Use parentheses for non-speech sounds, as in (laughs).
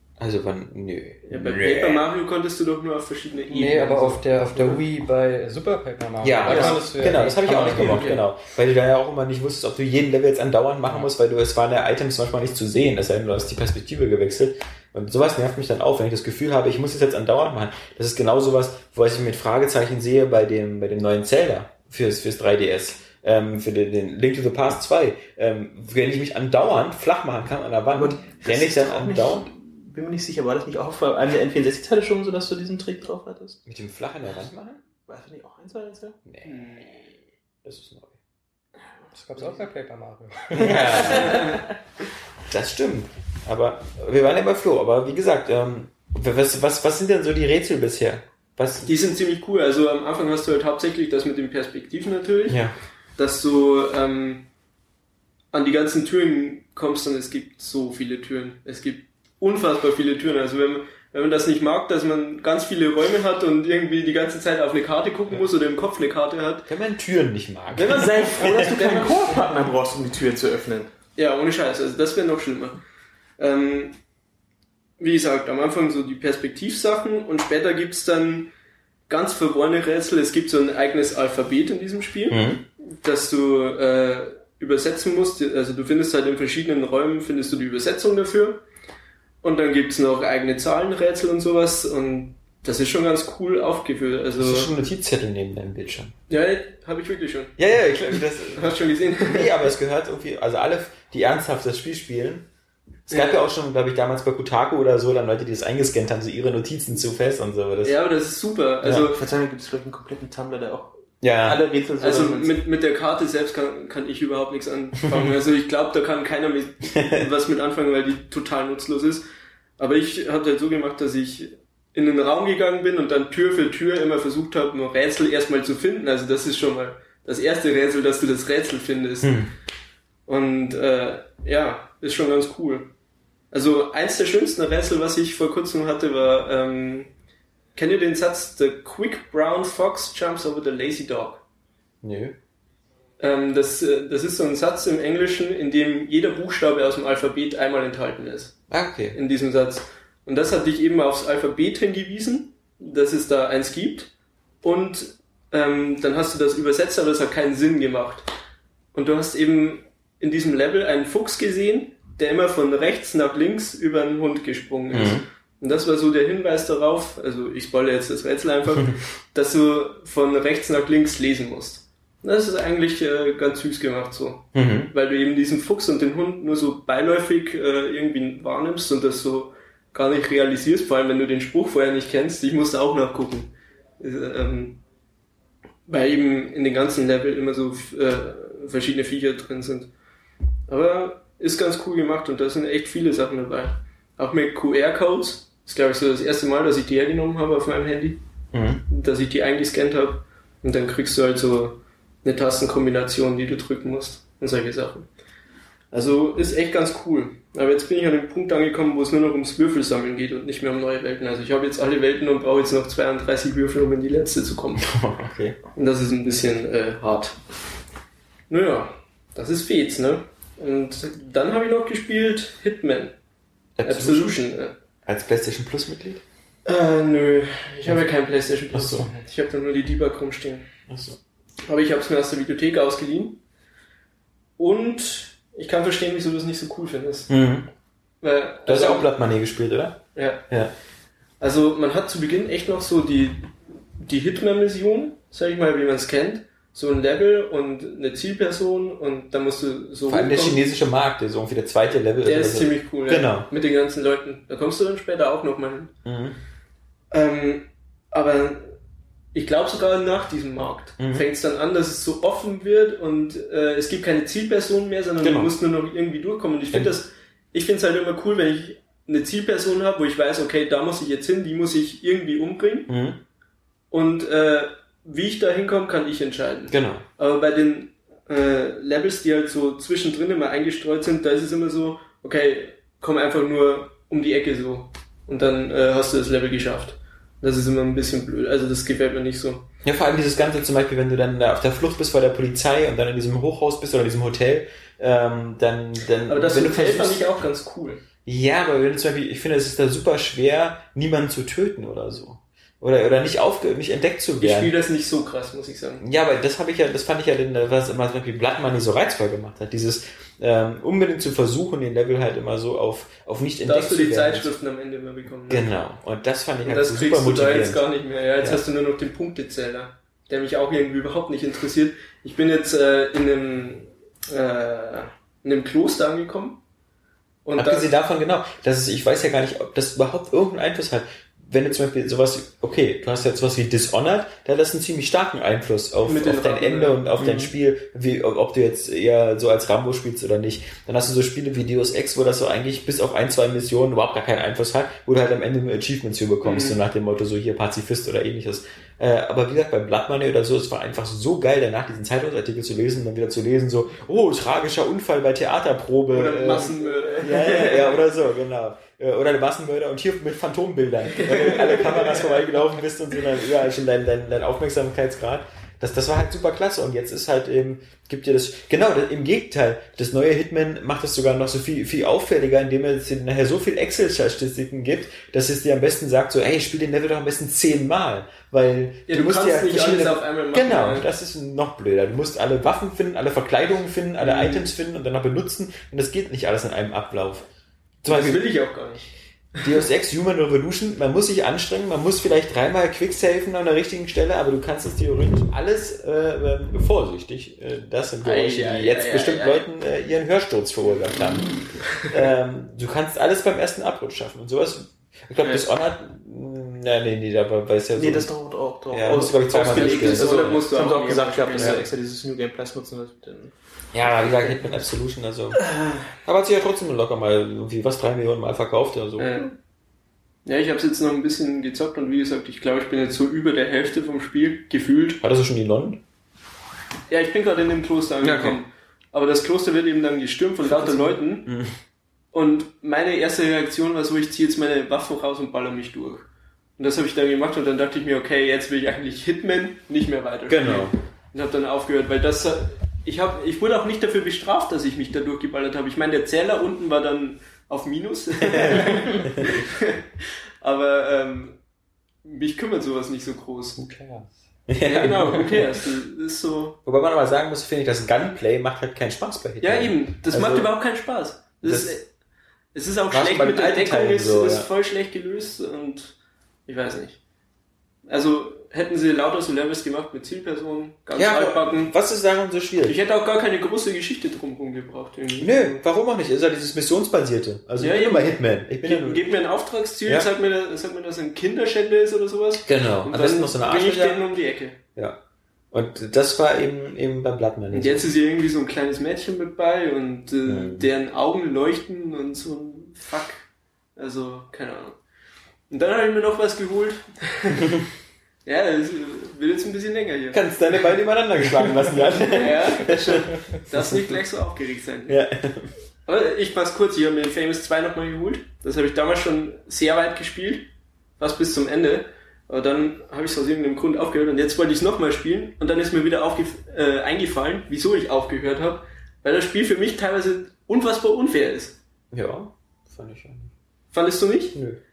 Also wann, nö. Ja, bei Nö. Paper Mario konntest du doch nur auf verschiedene Ebenen. Nee, aber so. auf der, auf der Wii bei Super Paper Mario. Ja, da das, ja genau, das habe ich auch nicht gemacht, drehen. genau. Weil du da ja auch immer nicht wusstest, ob du jeden Level jetzt andauernd machen musst, weil du, es waren ja Items manchmal nicht zu sehen, es sei denn, du hast die Perspektive gewechselt. Und sowas nervt mich dann auf, wenn ich das Gefühl habe, ich muss das jetzt andauernd machen. Das ist genau sowas, wo ich mit Fragezeichen sehe bei dem, bei dem neuen Zelda fürs, fürs 3DS. Ähm, für den, den Link to the Past 2. Ähm, wenn ich mich andauernd flach machen kann an der Wand, renne ich dann auch nicht- andauernd Bin mir nicht sicher, war das nicht auch bei einem der N64-Teile schon so, dass du diesen Trick drauf hattest? mit dem flach an der Wand machen? War das nicht auch eins oder eins? Nee. Das ist neu. Das gab's auch bei Paper Mario. Ja, das stimmt. Aber wir waren ja bei Flo. Aber wie gesagt, ähm, was, was, was sind denn so die Rätsel bisher? Was? Die sind ziemlich cool. Also am Anfang hast du halt hauptsächlich das mit den Perspektiven natürlich, Ja. dass du ähm, an die ganzen Türen kommst und es gibt so viele Türen. Es gibt unfassbar viele Türen. Also wenn man, wenn man das nicht mag, dass man ganz viele Räume hat und irgendwie die ganze Zeit auf eine Karte gucken muss oder im Kopf eine Karte hat. Wenn man Türen nicht mag. Wenn man (laughs) Sei froh, dass du keinen Koop-Partner brauchst, um die Tür zu öffnen. Ja, ohne Scheiß. Also das wäre noch schlimmer. Ähm, wie gesagt, am Anfang so die Perspektivsachen und später gibt's dann ganz verworrene Rätsel. Es gibt so ein eigenes Alphabet in diesem Spiel, Mhm. das du äh, übersetzen musst. Also du findest halt in verschiedenen Räumen findest du die Übersetzung dafür. Und dann gibt's noch eigene Zahlenrätsel und sowas und das ist schon ganz cool aufgeführt. Also Hast du schon Notizzettel neben deinem Bildschirm? ja, habe ich wirklich schon. Ja, ja, ich glaube, das. (laughs) Hast schon gesehen? (laughs) Nee, aber es gehört irgendwie, also alle, die ernsthaft das Spiel spielen. Es gab ja, Ja. auch schon, glaube ich, damals bei Kotaku oder so, dann Leute, die das eingescannt haben, so ihre Notizen zu fest und so. Das, ja, aber das ist super. Also Verzeihung, gibt es vielleicht einen kompletten Tumblr, der auch ja. alle Rätsel so Also mit, mit der Karte selbst kann, kann ich überhaupt nichts anfangen. (laughs) Also ich glaube, da kann keiner mit, was mit anfangen, weil die total nutzlos ist. Aber ich habe halt so gemacht, dass ich in den Raum gegangen bin und dann Tür für Tür immer versucht habe, nur Rätsel erstmal zu finden. Also das ist schon mal das erste Rätsel, dass du das Rätsel findest. Hm. Und äh, ja, ist schon ganz cool. Also eins der schönsten Rätsel, was ich vor kurzem hatte, war, ähm, kennt ihr den Satz, The quick brown fox jumps over the lazy dog? Nö. Ähm, das, äh, das ist so ein Satz im Englischen, in dem jeder Buchstabe aus dem Alphabet einmal enthalten ist. Ah, okay. In diesem Satz. Und das hat dich eben aufs Alphabet hingewiesen, dass es da eins gibt. Und ähm, dann hast du das übersetzt, aber das hat keinen Sinn gemacht. Und du hast eben in diesem Level einen Fuchs gesehen, der immer von rechts nach links über einen Hund gesprungen ist. Mhm. Und das war so der Hinweis darauf, also ich spoilere jetzt das Rätsel einfach, (laughs) dass du von rechts nach links lesen musst. Das ist eigentlich äh, ganz süß gemacht so. Mhm. Weil du eben diesen Fuchs und den Hund nur so beiläufig äh, irgendwie wahrnimmst und das so gar nicht realisierst, vor allem wenn du den Spruch vorher nicht kennst. Ich musste auch nachgucken. Äh, ähm, weil eben in den ganzen Level immer so äh, verschiedene Viecher drin sind. Aber ist ganz cool gemacht und da sind echt viele Sachen dabei. Auch mit QR-Codes. Das ist, glaube ich, so das erste Mal, dass ich die hergenommen habe auf meinem Handy. Mhm. Dass ich die eingescannt habe. Und dann kriegst du halt so eine Tastenkombination, die du drücken musst. Und solche Sachen. Also ist echt ganz cool. Aber jetzt bin ich an dem Punkt angekommen, wo es nur noch ums Würfelsammeln geht und nicht mehr um neue Welten. Also ich habe jetzt alle Welten und brauche jetzt noch 32 Würfel, um in die letzte zu kommen. (laughs) Okay. Und das ist ein bisschen äh, hart. Naja, das ist Fez, ne? Und dann habe ich noch gespielt Hitman. Absolution. Äh, Als PlayStation Plus Mitglied? äh, nö, ich habe ja kein Playstation Plus. Ach so. Ich habe da nur die Debug rumstehen. Achso. Aber ich habe es mir aus der Videothek ausgeliehen. Und ich kann verstehen, wieso du es nicht so cool findest. Mhm. Weil, Du hast ja also- auch Money gespielt, oder? Ja. Ja. Also man hat zu Beginn echt noch so die, die Hitman-Mission, sag ich mal, wie man es kennt. So ein Level und eine Zielperson und dann musst du so Vor allem der chinesische Markt, der so irgendwie der zweite Level Der ist so. ziemlich cool, Genau. ja. Mit den ganzen Leuten. Da kommst du dann später auch noch mal hin. Mhm. Ähm, aber ich glaube sogar nach diesem Markt Mhm. fängt es dann an, dass es so offen wird und äh, es gibt keine Zielperson mehr, sondern Genau. du musst nur noch irgendwie durchkommen. Und ich finde das, ich finde es halt immer cool, wenn ich eine Zielperson habe, wo ich weiß, okay, da muss ich jetzt hin, die muss ich irgendwie umbringen Mhm. und äh, wie ich da hinkomme, kann ich entscheiden. Genau. Aber bei den äh, Levels, die halt so zwischendrin immer eingestreut sind, da ist es immer so, okay, komm einfach nur um die Ecke so und dann äh, hast du das Level geschafft. Das ist immer ein bisschen blöd, also das gefällt mir nicht so. Ja, vor allem dieses Ganze zum Beispiel, wenn du dann da auf der Flucht bist vor der Polizei und dann in diesem Hochhaus bist oder in diesem Hotel, ähm, dann, dann, Aber das wenn du Hotel fand versuchst, ich auch ganz cool. ja, aber wenn du zum Beispiel, ich finde, es ist da super schwer, niemanden zu töten oder so. Oder, oder nicht aufge, nicht entdeckt zu Ich werden. spiele das nicht so krass, muss ich sagen. Ja, aber das habe ich ja, das fand ich ja, den, was immer zum Beispiel Blood Money so reizvoll gemacht hat. Dieses ähm, unbedingt zu versuchen, den Level halt immer so auf, auf nicht Da entdeckt hast du zu die werden. Zeitschriften am Ende immer bekommen. ne? Genau. Und das fand ich Und halt das so kriegst super du da jetzt gar nicht mehr. Ja, jetzt Ja. hast du nur noch den Punktezähler, der mich auch irgendwie überhaupt nicht interessiert. Ich bin jetzt äh, in einem äh, in einem Kloster angekommen. Und da, Abgesehen davon, genau, das ist, ich weiß ja gar nicht, ob das überhaupt irgendeinen Einfluss hat. Wenn du zum Beispiel sowas, okay, du hast jetzt sowas wie Dishonored, da hat das einen ziemlich starken Einfluss auf, auf dein Ende und auf dein Mhm. Spiel, wie, ob du jetzt eher so als Rambo spielst oder nicht. Dann hast du so Spiele wie Deus Ex, wo das so eigentlich bis auf ein, zwei Missionen überhaupt gar keinen Einfluss hat, wo du halt am Ende nur Achievements für bekommst, Mhm. so nach dem Motto, so hier Pazifist oder ähnliches. Äh, aber wie gesagt, bei Blood Money oder so, es war einfach so geil, danach diesen Zeitungsartikel zu lesen und dann wieder zu lesen, so, oh, tragischer Unfall bei Theaterprobe. oder äh, Massenmörder. ja, ja, ja, (laughs) oder so, genau. Äh, Oder der Massenmörder und hier mit Phantombildern. (laughs) Wenn du alle Kameras vorbeigelaufen bist und so, dann überall schon dein, dein, dein Aufmerksamkeitsgrad. Das, das war halt super klasse und jetzt ist halt eben, gibt dir das, genau, das, im Gegenteil, das neue Hitman macht das sogar noch so viel, viel auffälliger, indem er dir nachher so viel Excel-Statistiken gibt, dass es dir am besten sagt, so, hey, spiel den Level doch am besten zehnmal, weil Ja, du kannst nicht alles auf einmal machen, Genau, ja. das ist noch blöder. Du musst alle Waffen finden, alle Verkleidungen finden, alle Mhm. Items finden und dann noch benutzen und das geht nicht alles in einem Ablauf. Zum Das Beispiel will ich auch gar nicht. Deus Ex Human Revolution, man muss sich anstrengen, man muss vielleicht dreimal Quicksafen an der richtigen Stelle, aber du kannst es theoretisch alles äh, äh, vorsichtig. Äh, das sind Geräusche, die jetzt ei, bestimmt ei, ei. Leuten äh, ihren Hörsturz verursacht haben. ähm, du kannst alles beim ersten Abrutsch schaffen und sowas. Ich glaube, Ja. Dishonored, mh, nee, nee, da weiß ja so. Nee, das dauert auch drauf. Ja, musst du, glaub ich, zweimal durchspielen. ist, Also, oder musst du das haben sie auch auch gesagt gehabt, dass Ja. extra dieses New Game Plus nutzen. dann- Ja, wie gesagt, Hitman Absolution, also. Aber hat sich ja trotzdem locker mal irgendwie was drei Millionen Mal verkauft oder so. Äh, ja, ich habe es jetzt noch ein bisschen gezockt und wie gesagt, ich glaube, ich bin jetzt so über der Hälfte vom Spiel gefühlt. Hattest du schon die Nonnen? Ja, ich bin gerade in dem Kloster angekommen. Aber das Kloster wird eben dann gestürmt von lauter Leuten. Und meine erste Reaktion war so, ich ziehe jetzt meine Waffen raus und baller mich durch. Und das habe ich dann gemacht und dann dachte ich mir, okay, jetzt will ich eigentlich Hitman nicht mehr weiter Genau. Und habe dann aufgehört, weil das, ich habe, ich wurde auch nicht dafür bestraft, dass ich mich da durchgeballert habe. Ich meine, der Zähler unten war dann auf Minus. (laughs) Aber ähm, mich kümmert sowas nicht so groß. Klar. Ja, genau, okay, das ist so. Wobei man aber sagen muss, finde ich, das Gunplay macht halt keinen Spaß bei Hitman. Ja, eben. Das Also, macht überhaupt keinen Spaß. Das das- ist, es ist auch schlecht mit der Deckung, ist, so, ist ja. voll schlecht gelöst und ich weiß nicht. Also hätten sie lauter so Levels gemacht mit Zielpersonen, ganz Ja, altbacken. was ist daran so schwierig? Ich hätte auch gar keine große Geschichte drumherum gebraucht. Irgendwie. Nö, warum auch nicht? Ist ja dieses Missionsbasierte. Also Ja, ich bin immer Hitman. Ich bin ja Ge nur... Gebt mir ein Auftragsziel, Ja. sagt, mir, das- sagt mir, dass ein Kinderschänder ist oder sowas. Genau. Und Am dann noch so eine bring ich Arschlöcher. den um die Ecke. Ja. Und das war eben, eben beim Blattmann. Und jetzt ist hier irgendwie so ein kleines Mädchen mit bei und äh, Mhm. deren Augen leuchten und so ein Fuck. Also, keine Ahnung. Und dann habe ich mir noch was geholt. (laughs) ja, es wird jetzt ein bisschen länger hier. kannst deine Beine übereinander geschlagen lassen, ja. Ja, das. Darfst nicht gleich so aufgeregt sein. ja. Aber ich mach's kurz, ich habe mir den Famous 2 nochmal geholt. Das habe ich damals schon sehr weit gespielt. Fast bis zum Ende. Aber dann habe ich es aus irgendeinem Grund aufgehört und jetzt wollte ich es nochmal spielen und dann ist mir wieder aufgef äh, eingefallen, wieso ich aufgehört habe. Weil das Spiel für mich teilweise unfassbar unfair ist. Ja, fand ich schon. Fandest du nicht? Nö.